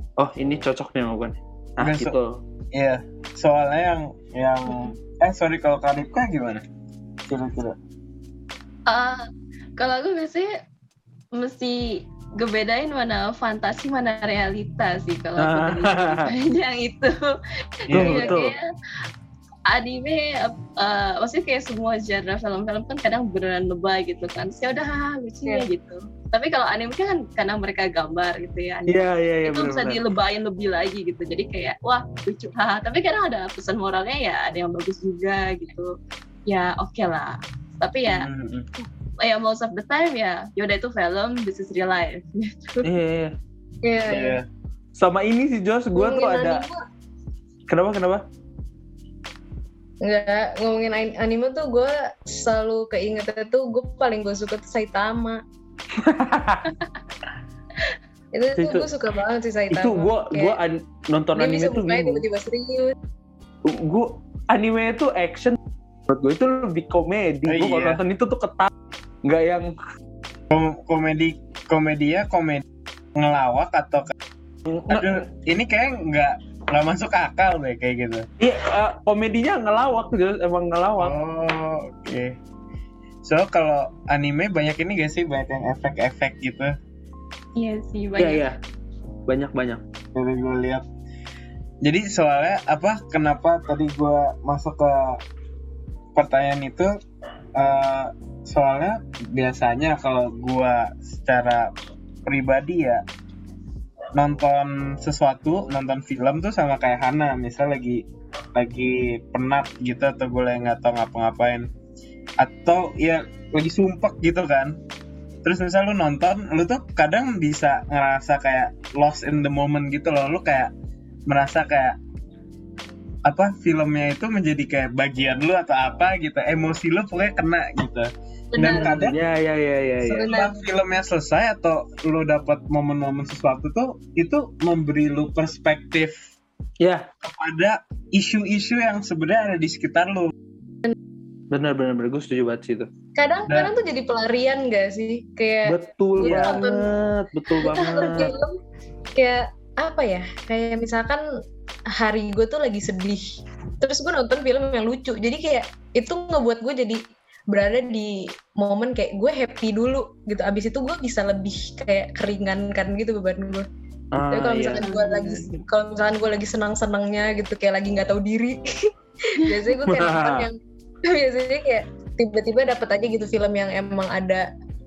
Oh ini cocok nih sama gue. Nah so- gitu. Iya, soalnya yang yang eh sorry kalau Karipka gimana? Kira-kira. Ah, kalau aku biasanya mesti ngebedain mana fantasi mana realita sih kalau aku Ah. panjang itu. Betul, Iya, betul. kayak anime eh, maksudnya kayak semua genre film-film kan kadang beneran lebay gitu kan. Terus Ya udah haha, lucu ya Iya. gitu. Tapi kalau anime kan karena mereka gambar gitu ya. Iya iya iya itu bisa benar-benar. dilebayin lebih lagi gitu jadi kayak wah lucu haha tapi kadang ada pesan moralnya ya ada yang bagus juga gitu ya oke lah tapi ya Mm-mm. ya most of the time ya yaudah itu film this is real life Iya, iya, iya. Iya, iya. Iya. Sama ini sih Jos, gue tuh ada. anime, Kenapa kenapa? Enggak, ngomongin an- anime tuh gue selalu keingetnya tuh gue paling gue suka tuh Saitama. itu tuh Itu- gue suka banget sih Saitama. Itu gue gue an- nonton anime tuh bingung. tiba-tiba serius. Gue anime itu action. Menurut gue itu lebih komedi. Oh, gue kalau iya. nonton itu tuh ketat. Nggak yang Kom- komedi komedia komedi ngelawak atau aduh ini kayak nggak nggak masuk akal deh kayak gitu. Iya, eh, komedinya ngelawak Jos, emang ngelawak. Oh, oke. So kalau anime banyak ini gak sih banyak yang efek-efek gitu iya sih Iya banyak iya. Banyak banyak. dari gue lihat. Jadi soalnya apa? Kenapa tadi gue masuk ke pertanyaan itu? eh, soalnya biasanya kalau gue secara pribadi ya nonton sesuatu, nonton film tuh sama kayak Hana, misal lagi lagi penat gitu atau gue nggak tahu ngapa-ngapain. Atau ya lagi sumpek gitu kan. Terus misal lu nonton lu tuh kadang bisa ngerasa kayak lost in the moment gitu loh. Lu kayak merasa kayak apa filmnya itu menjadi kayak bagian lu atau apa gitu. Emosi lu pokoknya kena gitu dan Benar. kadang iya iya iya. iya. setelah filmnya selesai atau lu dapat momen-momen sesuatu tuh itu memberi lu perspektif Iya. kepada isu-isu yang sebenarnya ada di sekitar lu Benar benar benar. Gue setuju banget sih itu. Kadang Dan- kadang tuh jadi pelarian gak sih? Kayak Betul banget. Betul nonton banget. film kayak apa ya? Kayak misalkan hari gue tuh lagi sedih. Terus gue nonton film yang lucu. Jadi kayak itu ngebuat gue jadi berada di momen kayak gue happy dulu gitu. Abis itu gue bisa lebih kayak keringankan gitu beban gue. Ah, Tapi kalau iya. misalkan gue lagi kalau misalkan gue lagi senang-senangnya gitu kayak lagi nggak tahu diri. biasanya gue kayak nonton yang biasanya kayak tiba-tiba dapet aja gitu film yang emang ada